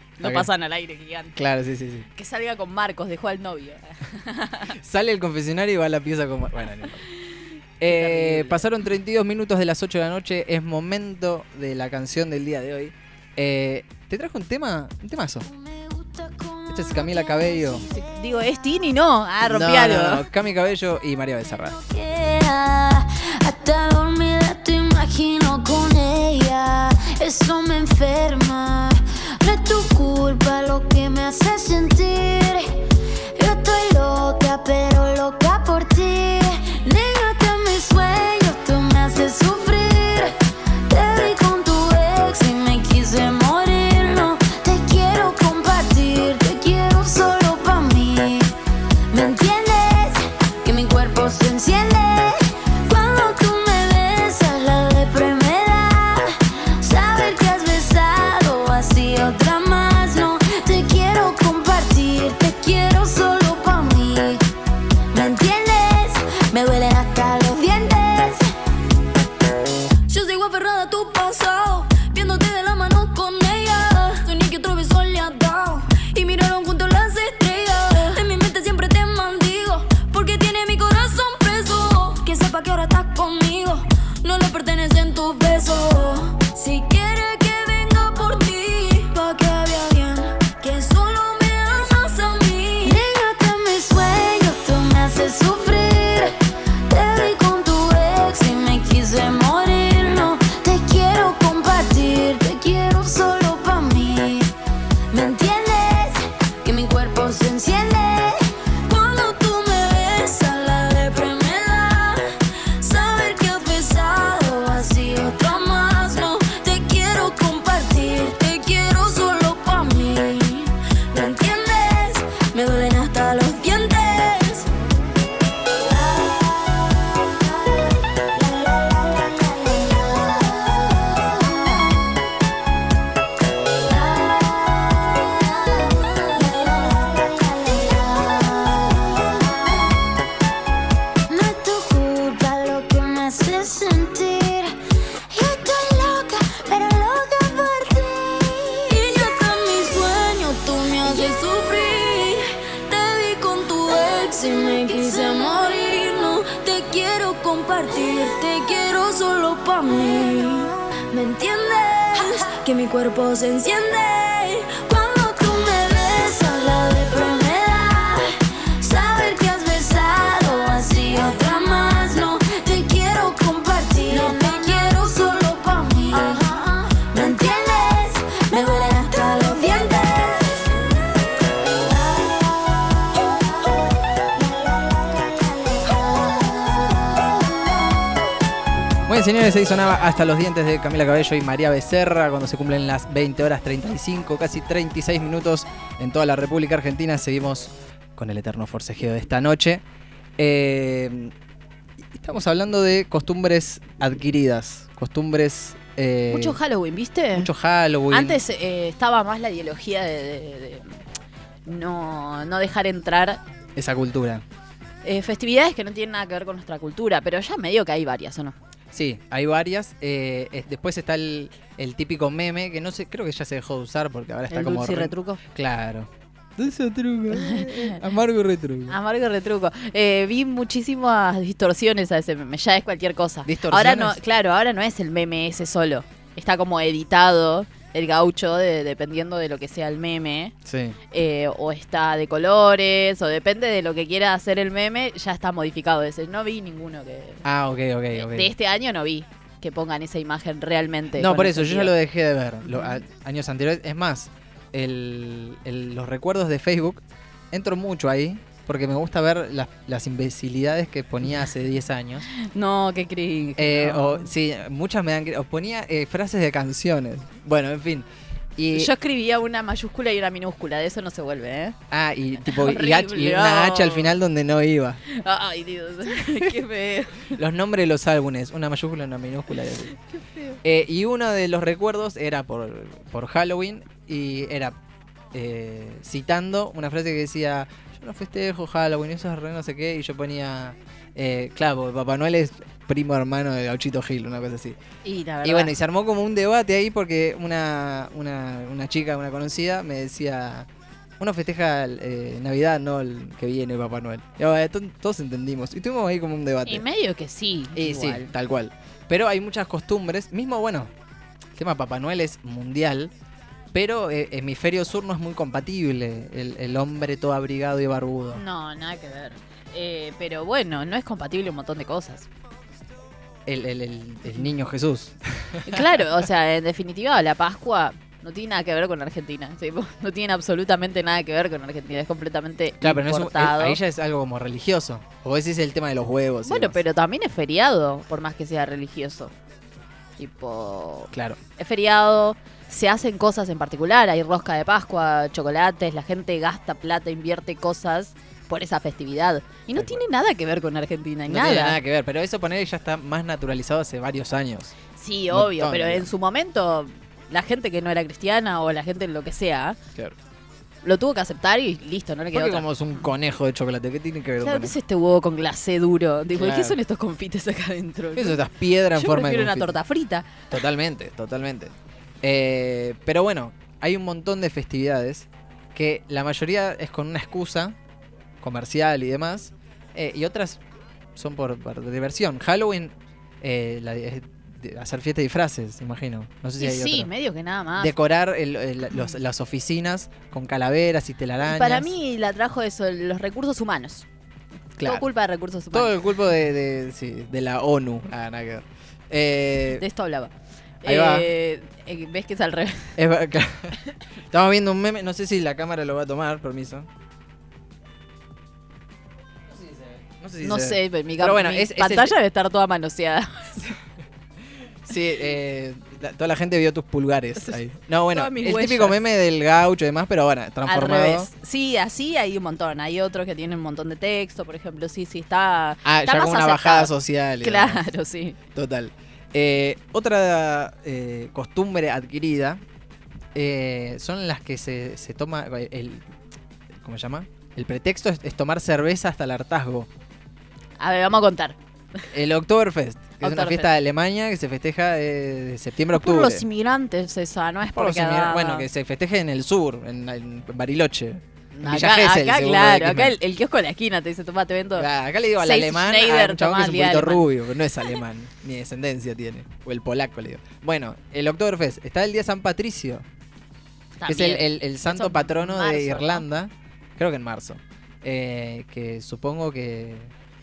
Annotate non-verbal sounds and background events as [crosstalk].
No Ok. pasan al aire, gigante. Claro, sí, sí, sí. Que salga con Marcos, dejó al novio. Sale el confesionario y va a la pieza como. Bueno, no [laughs] importa. Eh, terrible. pasaron 32 minutos de las 8 de la noche. Es momento de la canción del día de hoy. Eh, te trajo un tema, un temazo. Esta es Camila Cabello. Digo, es Tini, no. Ah, rompí No, algo. no, no, Cami Cabello y María Becerra. Hasta dormida te imagino con ella. Eso me enferma. No es tu culpa lo que me hace sentir. Yo estoy loca, pero loca por ti. Négate a mis sueños, tú me haces sufrir. Te vi con tu ex y me quise morir. No te quiero compartir, te quiero solo para mí. ¿Me entiendes? Que mi cuerpo se enciende Cuando tú me besas la depre me da Saber que has besado así otra más No te quiero compartir, te quiero solo pa' mí ¿Me entiendes? Me duelen hasta los dientes yo sigo aferrada a tu pasado, viéndote de la mano con ella. Soñé que otro beso le ha dado y miraron juntos las estrellas. En mi mente siempre te mandigo, porque tiene mi corazón preso. Que sepa que ahora estás conmigo, no le pertenecen tus besos. Si quieres que venga por ti, pa' que había bien, que solo me amas a mí. Négate a mis sueños, tú me haces sufrir. Te vi con tu ex y me quise morir. No te quiero compartir, te quiero solo pa' mí. ¿Me entiendes? Que mi cuerpo se enciende cuando tú me besas. La depre me da saber que has besado así otra más. No te quiero compartir, te quiero solo pa' mí. ¿Me entiendes? Me duelen hasta los dientes. Ah, No es tu culpa lo que me hace sentir. Yo estoy loca, pero loca por ti. Y yo hasta mis sueños tú me haces sufrir. Te vi con tu ex y me quise morir. No te quiero compartir, te quiero solo pa' mí. ¿Me entiendes? Que mi cuerpo se enciende cuando tú me besas la depresión me da Saber que has besado así otra más No te quiero compartir, no te quiero solo pa' mí ¿Me entiendes? Me duelen hasta Bien, señores, ahí sonaba hasta los dientes de Camila Cabello y María Becerra cuando se cumplen las 20 horas 35, casi 36 minutos en toda la República Argentina. Seguimos con el eterno forcejeo de esta noche. Eh, estamos hablando de costumbres adquiridas, costumbres... eh, Mucho Halloween, ¿viste? mucho Halloween. Antes eh, estaba más la ideología de, de- de no, no dejar entrar Esa cultura. eh, festividades que no tienen nada que ver con nuestra cultura, pero ya medio que hay varias, ¿o no? Sí, hay varias. Eh, es- después está el, el típico meme, que no sé, creo que ya se dejó de usar porque ahora está el como... dulce y re- retruco. Claro. Dulce o [laughs] truco. eh, Amargo y retruco. Amargo y retruco. Eh, vi muchísimas distorsiones a ese meme, ya es cualquier cosa. Ahora ¿Distorsiones? no, claro, ahora no es el meme ese solo. Está como editado el gaucho de- dependiendo de lo que sea el meme. Sí. eh, o está de colores, o depende de lo que quiera hacer el meme, ya está modificado ese. No vi ninguno que... Ah, ok, ok, ok. De este año no vi que pongan esa imagen realmente. No, con por ese eso, yo ya lo tío. dejé de ver. lo- a- años anteriores. Es más, el- el- los recuerdos de Facebook, entro mucho ahí. Porque me gusta ver las, las imbecilidades que ponía [laughs] hace 10 años. No, qué cringe. Eh, no. o, sí, muchas me dan... cri- O ponía eh, frases de canciones. Bueno, en fin. Y, Yo escribía una mayúscula y una minúscula, de eso no se vuelve, ¿eh? ah, y tipo y, H- y Horrible, una H al no. final donde no iba. Ay, Dios, [laughs] qué feo. Los nombres de los álbumes, una mayúscula, una minúscula. y así. Eh, y uno de los recuerdos era por, por Halloween y era eh, citando una frase que decía, yo no festejo Halloween, eso es re no sé qué, y yo ponía, eh, claro, porque Papá Noel es primo hermano de Gauchito Gil, una cosa así. Y la Y bueno, y se armó como un debate ahí porque una, una, una chica, una conocida, me decía, uno festeja eh, Navidad, no el que viene Papá Noel. Y, eh, to- todos entendimos, y tuvimos ahí como un debate. Y medio que sí. Y sí, igual. tal cual. Pero hay muchas costumbres. Mismo, bueno, el tema Papá Noel es mundial, pero eh, hemisferio sur no es muy compatible. El, el hombre todo abrigado y barbudo. No, nada que ver. Eh, pero bueno, no es compatible un montón de cosas. El, el- el- el niño Jesús. Claro, o sea, en definitiva, la Pascua no tiene nada que ver con Argentina. ¿sí? [laughs] No tiene absolutamente nada que ver con Argentina. Es completamente Claro, pero no es un- importado. ahí ya es algo como religioso. O ese es el tema de los huevos. y Bueno, demás. pero también es feriado, por más que sea religioso. Tipo, Claro. es feriado, se hacen cosas en particular, hay rosca de Pascua, chocolates, la gente gasta plata, invierte cosas por esa festividad. Y no Tal tiene nada que ver con Argentina, No nada. tiene nada que ver. Pero eso poner ya está más naturalizado hace varios años. Sí, Montón, obvio, pero en digamos. su momento la gente que no era cristiana o la gente lo que sea, Claro. lo tuvo que aceptar y listo, no le quedó Porque otra. como es un conejo de chocolate, ¿qué tiene que ver Claro, con ¿qué es eso? este huevo con glacé duro? Tipo, ¿Qué Claro. son estos confites acá adentro? Eso estas piedras en Yo forma de prefiero una confite. torta frita. Totalmente, totalmente. Eh, pero bueno, hay un montón de festividades que la mayoría es con una excusa comercial y demás, eh, y otras son por, por diversión. Halloween, eh, la- es de- hacer fiesta de disfraces, imagino. No sé si Y hay sí, otra. medio que nada más. Decorar el- el- los- las oficinas con calaveras y telarañas. Y para mí la trajo eso, los recursos humanos. Claro. Todo culpa de recursos Todo humanos. el culpa de, de- sí, de la ONU. Ah, nada que ver. Eh, De esto hablaba. Ahí va. Eh, eh, Ves que es al revés. Es ver- [laughs] claro. Estamos viendo un meme, no sé si la cámara lo va a tomar, permiso. No sé si se ve. no sé, pero mi, Pero cam- bueno, mi es- es el pantalla te- debe estar toda manoseada. Sí, eh, la- toda la gente vio tus pulgares ahí. No, bueno, Todas el mis típico huellas. meme del gaucho y demás, pero ahora Al transformado. revés. Sí, así hay un montón. Hay otros que tienen un montón de texto, por ejemplo. Sí, sí, está. Ah, ya está más como una acertado. bajada social. y demás. Claro, sí. Total. Eh, otra eh, costumbre adquirida eh, son las que se, se toma el, el- ¿Cómo se llama? El pretexto es- es tomar cerveza hasta el hartazgo. A ver, vamos a contar. El Oktoberfest, que es una Oktoberfest. fiesta de Alemania que se festeja eh, de septiembre a Por octubre. los inmigrantes, esa, no es Por los porque. inmigrantes. Bueno, que se festeje en el sur, en, en Bariloche. Villa Acá, Gesell, acá según lo de claro, X-Men. acá el, el kiosco de la esquina te dice, tomate, vendo. Ah, Acá le digo al Seis alemán, Schneider, a un chabón que es un tomá, poquito alemán. rubio, pero no es alemán, ni descendencia tiene. O el polaco, le digo. Bueno, el Oktoberfest, está el día San Patricio, que es el, También. el- el santo Eso en patrono marzo, de ¿no? Irlanda, creo que en marzo. Eh, que supongo que